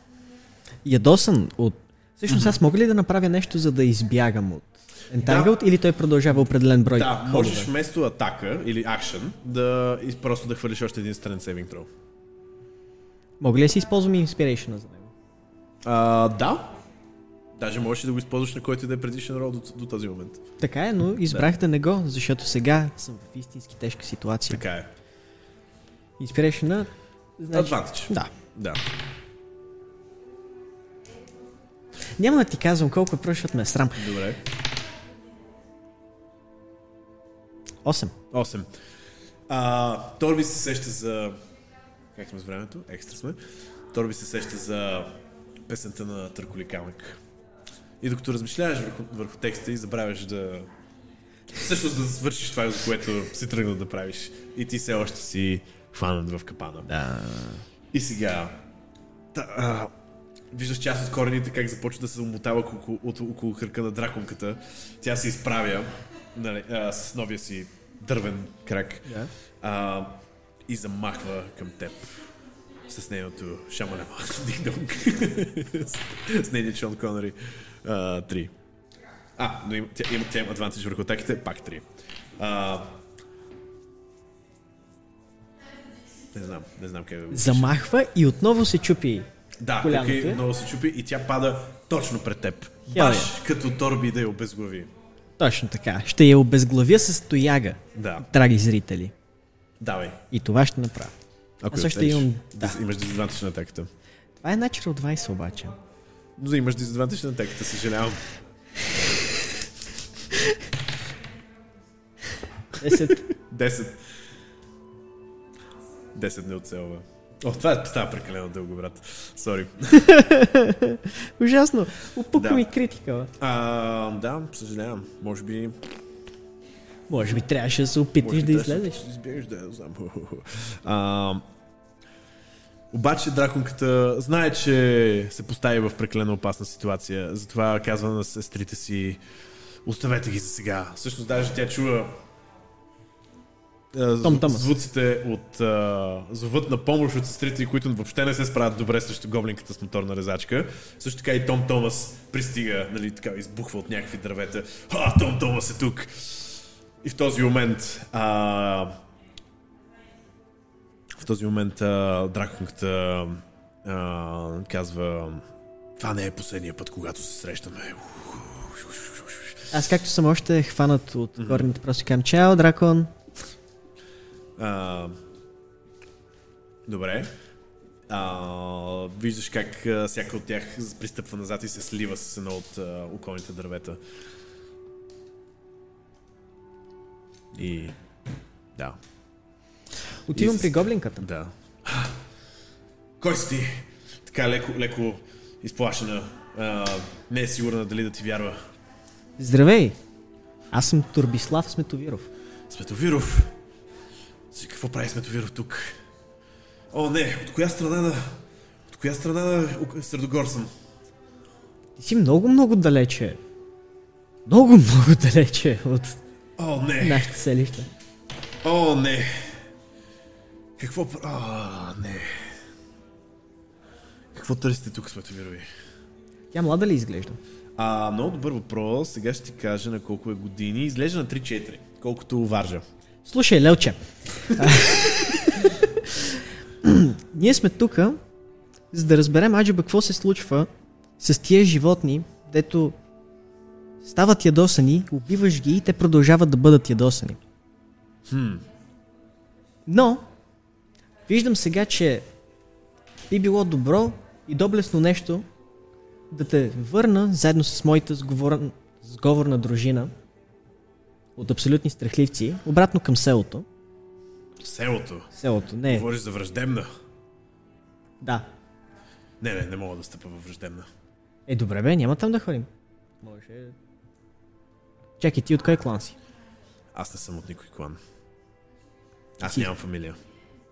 Ядосан от... Всъщност аз мога ли да направя нещо, за да избягам от Entangled или той продължава определен брой Да, ходове? можеш вместо атака или акшен да просто да хвърлиш още един странен сейвинг throw. Мога ли да си използвам Inspiration за него? А, да. Даже можеш да го използваш на който и да е предишен рол до, до този момент. Така е, но избрах да. да не го, защото сега съм в истински тежка ситуация. Така е. Inspiration Значи... Advantage. Да. Да. Няма да ти казвам колко е защото ме е срам. Добре. 8. 8. А, Торби се сеща за... Как сме с времето? Екстра сме. Торби се сеща за песента на Търколи камък. И докато размишляваш върху, върху текста и забравяш да... Всъщност да свършиш това, за което си тръгнал да правиш. И ти все още си хванат в капана. Да. И сега... Та, а, виждаш част от корените как започва да се замотава около, от, около хърка на драконката. Тя се изправя нали, а, с новия си дървен крак Да. а, и замахва към теб с нейното шамалема динг-донг. с, с нейния Шон Конъри. А. А, но тя, има, тя има адвантаж върху атаките, пак три. А, не знам, не знам как го Замахва и отново се чупи. да, е. много се чупи и тя пада точно пред теб. Баш като торби да я обезглави. Точно така. Ще я обезглавя с тояга, Да, драги зрители. давай. И това ще направя. Ако Аз също успееш. имам... Да. Имаш дизадвантаж на атаката. Това е Natural 20 обаче. Но имаш дизадвантаж на атаката, съжалявам. 10. 10. 10 не оцелва. О, това става прекалено дълго, брат. Сори. Ужасно. Опука Да. ми критика. бе. А, да, съжалявам. Може би... Може би трябваше да се опиташ да излезеш. да Избегаш да я знам. А, обаче драконката знае, че се постави в прекалено опасна ситуация. Затова казва на сестрите си оставете ги за сега. Всъщност даже тя чува Том Томас. звуците от а, зовът на помощ от сестрите, които въобще не се справят добре срещу гоблинката с моторна резачка. Също така и Том Томас пристига, нали, така избухва от някакви дървета. А, Том Томас е тук! И в този момент а, в този момент а, драконката а, казва това не е последния път, когато се срещаме. Аз както съм още хванат от корените, просто казвам Чао, дракон. А, Добре. А, виждаш как а, всяка от тях пристъпва назад и се слива с едно от а, околните дървета. И... Да. Отивам И при гоблинката. Да. Кой си ти? Така леко, леко изплашена. А, не е сигурна дали да ти вярва. Здравей! Аз съм Турбислав Сметовиров. Сметовиров. Си, какво прави Сметовиров тук? О, не, от коя страна на... От коя страна на Средогор съм? Ти си много, много далече. Много, много далече от О, не. нашите селища. О, не. Какво... О, не. Какво търсите тук, Сметовирови? Тя млада ли изглежда? А, много добър въпрос. Сега ще ти кажа на колко е години. Изглежда на 3-4, колкото варжа. Слушай, Лелче. Ние сме тук, за да разберем аджиба какво се случва с тия животни, дето стават ядосани, убиваш ги и те продължават да бъдат ядосани. Хм. Но, виждам сега, че би било добро и доблесно нещо да те върна заедно с моята сговорна, сговорна дружина от абсолютни страхливци, обратно към селото. Селото. Селото, не. Говориш за враждебна. Да. Не, не, не мога да стъпа във враждебна. Е, добре бе, няма там да ходим. Може... Чакай, ти от кой клан си? Аз не съм от никой клан. Аз Ти- нямам фамилия.